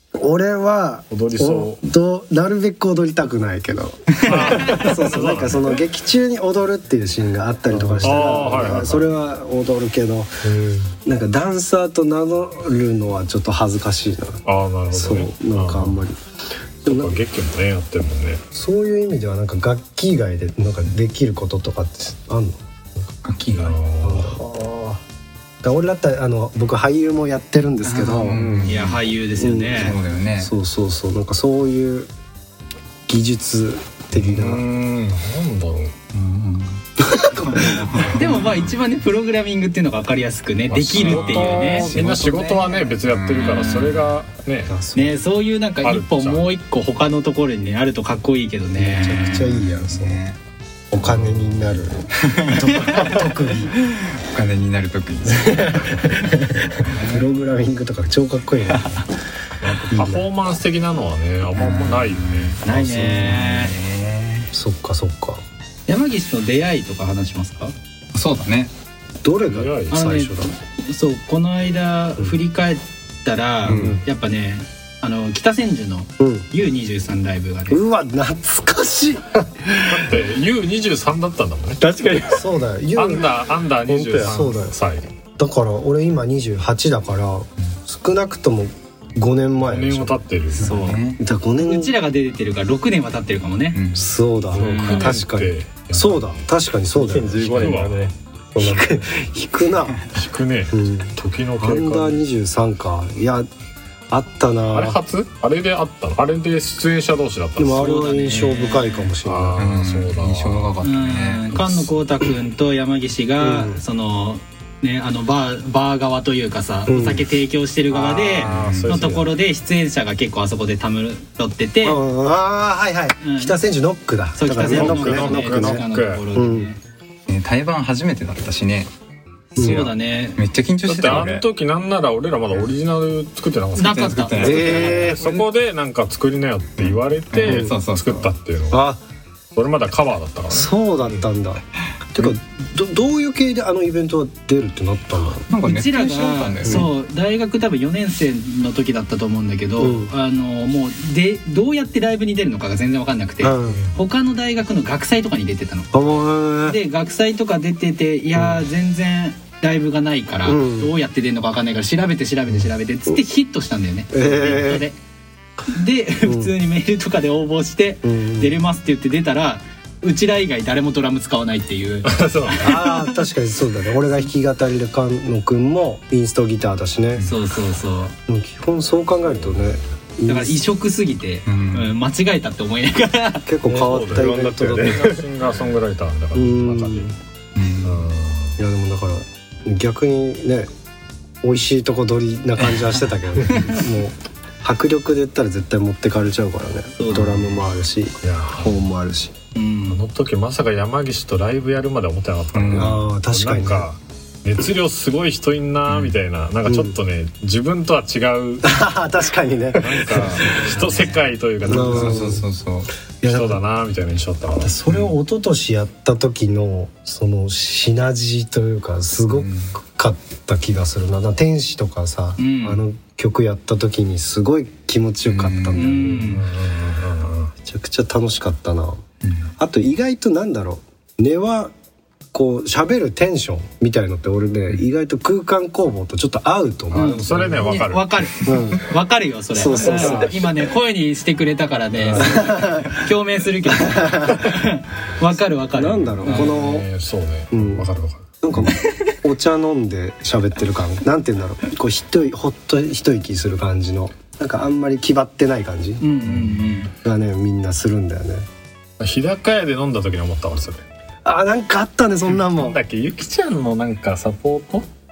俺は踊りそうおどなるべく踊りたくないけど そうそうなんかその劇中に踊るっていうシーンがあったりとかしたら、あーはいはいはいそれは踊るけどなんかダンサーと名乗るのはちょっと恥ずかしいな、ああなるほどねそうなんかあんまりでもなあーんか劇もねやってるもんねそういう意味ではなんか楽器以外でなんかできることとかってあんの楽器がだから俺だったらあの僕俳優もやってるんですけど、いや俳優ですよねそうだよねそうそうそうなんかそういう技術的うーな、んなんだろううんうんでもまあ一番ねプログラミングっていうのが分かりやすくねできるっていうねみんな仕事はね別やってるからそれがねあそうねそういうなんか一歩もう一個他のところにねあるとかっこいいけどねめちゃくちゃいいやんそのねお金にな る特技お金になる 時にプログラミングとか超かっこいいねパフォーマンス的なのはねあんまないよねないねそっかそっか山岸と出会いとか話しますかそうだねどれが最初だあのそうこの間振り返ったら、んやっぱねあの北千住のう U23 ライブがね、んうわ懐かしいだって U23 だったんだもんね確かにそうだよ ユアーンダーアンダーそうだよ23歳だから俺今28だから少なくとも5年前5でし年ょも経ってるそうねだ5うち年らが出てるから6年は経ってるかもね、うんそうだうん確かにうそうだ確かにそうだよ2015年だねそんな引くな引くねうん時のア経ンダ過ー23かいやあったなあれ初あれであったのあれで出演者同士だったでものあれは印象深いかもしれあなーうんそうだ印象深かったうんね菅野浩太君と山岸が、うんそのねあのバーバー側というかさ、うんお酒提供してる側であーそういうの人ところで出演者が結構あそこでたむろってて、いうんああはいはいうん北千住ノックだそうだから北ね千住ノのックねノノックノねックのところでね、ね台湾初めてだったしねそうだねめっちゃ緊張だしっててたよあ俺の時なんなら俺らまだオリジナル作ってなかったなかった作ってない作ってないえそこでなんか作りなよって言われてうんそうそうそう作ったっていうのーがあ俺まだカバーだったからねそうだったんだてかどどういう系であのイベントは出るってなったんだろなんかうねちらテンション上がったんだよがねそう大学多分4年生の時だったと思うんだけど、うんあのもうでどうやってライブに出るのかが全然分かんなくて、ううん他の大学の学祭とかに出てたの。あもうで学祭とか出てていやー全然ライブがないから、うんどうやって出るのか分かんないから調べて調べて調べてっつってヒットしたんだよね、えーネットで。で普通にメールとかで応募してうん出れますって言って出たらうちら以外誰もドラム使わないっていうそうあー確かにそうだね俺が弾き語りで菅野くんもインストギターだしねそうそうそうでも基本そう考えるとねだから異色すぎて、うんうん間違えたって思いながら結構変わったイベントだったねシンガーソングライターだからうん中でうんいやでもだから逆にね美味しいとこ取りな感じはしてたけど、ね、もう迫力で言ったら絶対持ってかれちゃうからねそうだドねラムもあるしいやホーンもあるし、うんあの時まさか山岸とライブやるまで思ってなかったからねうんああ確かに、なね、んか熱量すごい人いんなーみたいななんかちょっとね自分とは違うなんか 確かにね人世界というかうんそうそうそうそういや人だなーみたいな印象だったからそれを一昨年やった時のそのシナジーというかすごかった気がするなな天使とかさ、うんあの曲やった時にすごい気持ちよかったんだよね、うんめちゃくちゃ楽しかったな、あと意外となんだろう根はこう喋るテンションみたいのって俺ね意外と空間工房とちょっと合うと思う、でもそれねわかるわかるうんわかるよそれそうそうそううん今ね声にしてくれたか らね共鳴するけどわかるわかるなんだろう、うこのねそううねんわかるわかるなんかお茶飲んで喋ってる感なんて言うんだろうこうひといほっと一息する感じのなんかあんまり気張ってない感じうんうんうんがねみんなするんだよね日高屋で飲んだ時に思ったわそれあなんかあったねそんなんもなんだっけゆきちゃんのなんかサポート